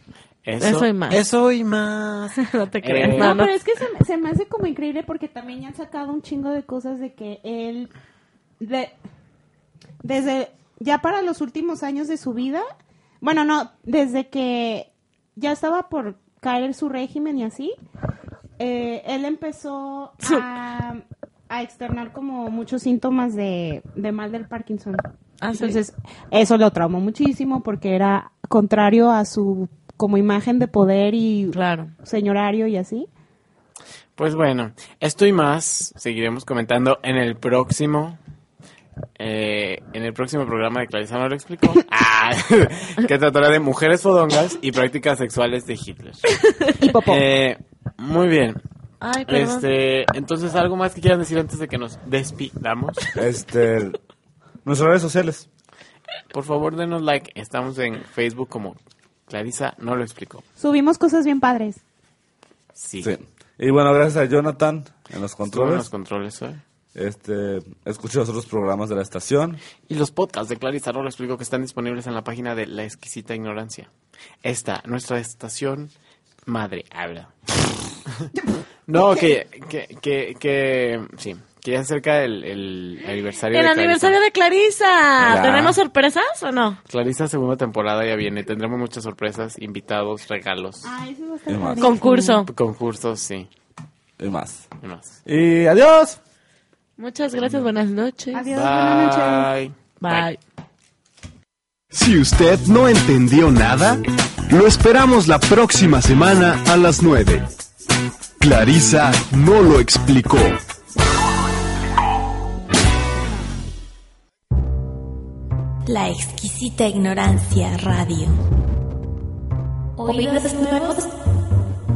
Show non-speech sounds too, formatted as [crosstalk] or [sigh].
Eso, Eso y más. Eso y más. [laughs] No te Eh, creas. No, No, no. pero es que se, me- se me hace como increíble porque también ya han sacado un chingo de cosas de que él. de- desde. Ya para los últimos años de su vida. Bueno, no, desde que ya estaba por caer su régimen y así. eh, él empezó a, a externar como muchos síntomas de, de mal del Parkinson. Ah, sí. Entonces, eso lo traumó muchísimo porque era contrario a su como imagen de poder y Claro. señorario y así. Pues bueno, esto y más seguiremos comentando en el próximo. eh, en el próximo programa de Clarisa no lo [laughs] explicó. Ah, [laughs] que tratará de mujeres fodongas y prácticas sexuales de Hitler. Y popó. Eh, muy bien. Ay, perdón. Este, entonces, ¿algo más que quieran decir antes de que nos [laughs] despidamos? Este. Nuestras redes sociales. Por favor, denos like. Estamos en Facebook como Clarisa no lo explicó. Subimos cosas bien padres. Sí. Sí. Y bueno, gracias a Jonathan en los Estuvo en los controles. controles ¿eh? hoy. Este, escuché los otros programas de la estación. Y los podcasts de Clarisa no lo explicó que están disponibles en la página de La Exquisita Ignorancia. Esta, nuestra estación madre [laughs] habla. no, que, que, que, que, sí, que ya se acerca el, el aniversario El de aniversario Clarisa. de Clarisa. Ya. ¿Tenemos sorpresas o no? Clarisa segunda temporada ya viene. Tendremos muchas sorpresas, invitados, regalos, Ah. Ah, eso va a Y más. padrísimo. Concurso. concursos, sí, Y más. y más. Y adiós. Muchas gracias, buenas noches. Adiós, buenas noches. Bye. Si usted no entendió nada, lo esperamos la próxima semana a las 9. Clarisa no lo explicó. La exquisita ignorancia radio. Oídos nuevos